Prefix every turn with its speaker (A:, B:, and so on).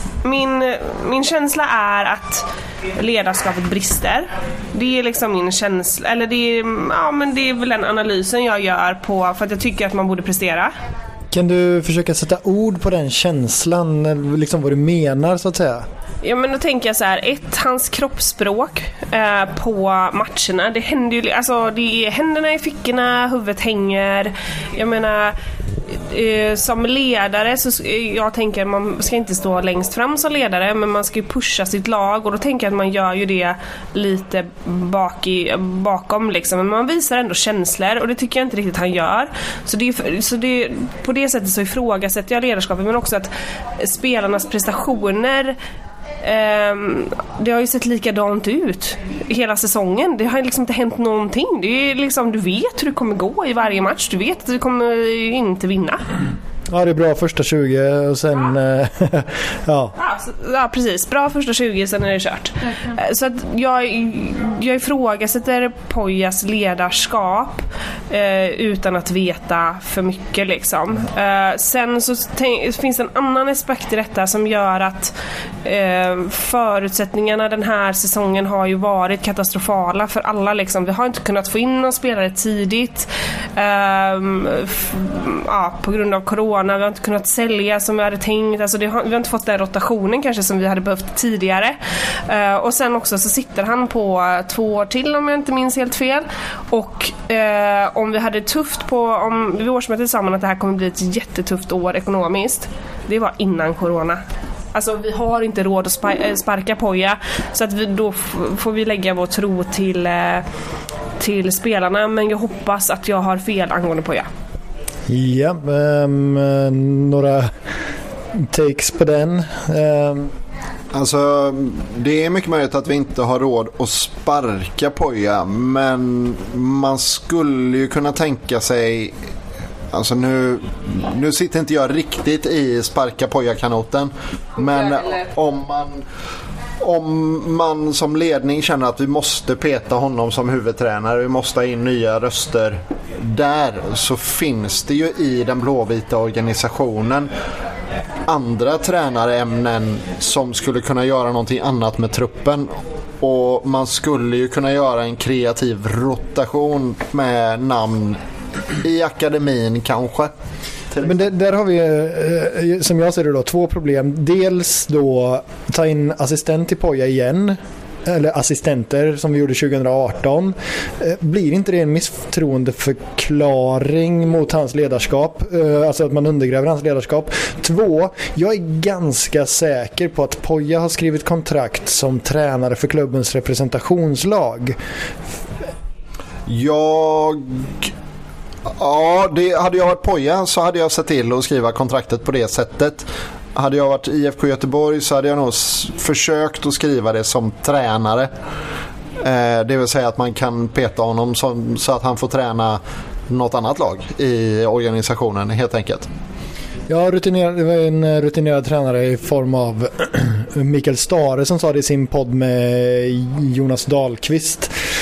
A: Min, min känsla är att ledarskapet brister. Det är liksom min känsla, eller det är, ja, men det är väl den analysen jag gör på, för att jag tycker att man borde prestera.
B: Kan du försöka sätta ord på den känslan, liksom vad du menar så att säga?
A: Ja men då tänker jag så här, ett, hans kroppsspråk eh, på matcherna. Det händer ju, alltså det är händerna i fickorna, huvudet hänger. Jag menar, Eh, som ledare så eh, jag tänker att man ska inte stå längst fram som ledare men man ska ju pusha sitt lag och då tänker jag att man gör ju det lite bak i, bakom liksom. Men man visar ändå känslor och det tycker jag inte riktigt han gör. Så, det, så det, på det sättet så ifrågasätter jag ledarskapet men också att spelarnas prestationer Ehm, det har ju sett likadant ut hela säsongen. Det har liksom inte hänt någonting. Det är liksom, du vet hur det kommer gå i varje match. Du vet att du kommer inte vinna.
B: Ja, det är bra första 20 och sen... eh, ja.
A: Ja, så, ja precis. Bra första 20, sen är det kört. Eh, Så att jag, jag ifrågasätter Pojas ledarskap eh, utan att veta för mycket liksom. Eh, sen så tänk, finns det en annan aspekt i detta som gör att eh, förutsättningarna den här säsongen har ju varit katastrofala för alla liksom. Vi har inte kunnat få in någon spelare tidigt. Ehm, f- ja, på grund av corona. Vi har inte kunnat sälja som vi hade tänkt. Alltså det har, vi har inte fått den rotationen kanske som vi hade behövt tidigare. Uh, och sen också så sitter han på två år till om jag inte minns helt fel. Och uh, om vi hade tufft på, om vid årsmötet sa man att det här kommer bli ett jättetufft år ekonomiskt. Det var innan corona. Alltså vi har inte råd att spa- eh, sparka Poja så att vi, då får vi lägga vår tro till, till spelarna men jag hoppas att jag har fel angående Poja.
B: Ja, eh, några takes på den. Ehm,
C: Alltså, det är mycket möjligt att vi inte har råd att sparka Poja, men man skulle ju kunna tänka sig Alltså nu, nu sitter inte jag riktigt i sparka Poja-kanoten. Men om man, om man som ledning känner att vi måste peta honom som huvudtränare, vi måste ha in nya röster där så finns det ju i den blåvita organisationen andra tränarämnen som skulle kunna göra någonting annat med truppen. Och man skulle ju kunna göra en kreativ rotation med namn i akademin kanske.
B: Men det, där har vi, eh, som jag ser det då, två problem. Dels då ta in assistent till Poja igen. Eller assistenter som vi gjorde 2018. Eh, Blir inte det en misstroendeförklaring mot hans ledarskap? Eh, Alltså att man undergräver hans ledarskap. Två, jag är ganska säker på att Poja har skrivit kontrakt som tränare för klubbens representationslag.
C: Jag... Ja, det, hade jag varit Poja så hade jag sett till att skriva kontraktet på det sättet. Hade jag varit IFK Göteborg så hade jag nog försökt att skriva det som tränare. Eh, det vill säga att man kan peta honom som, så att han får träna något annat lag i organisationen helt enkelt.
B: Ja, rutinerad, det var en eh, rutinerad tränare i form av Mikael Stare som sa det i sin podd med Jonas Dahlqvist.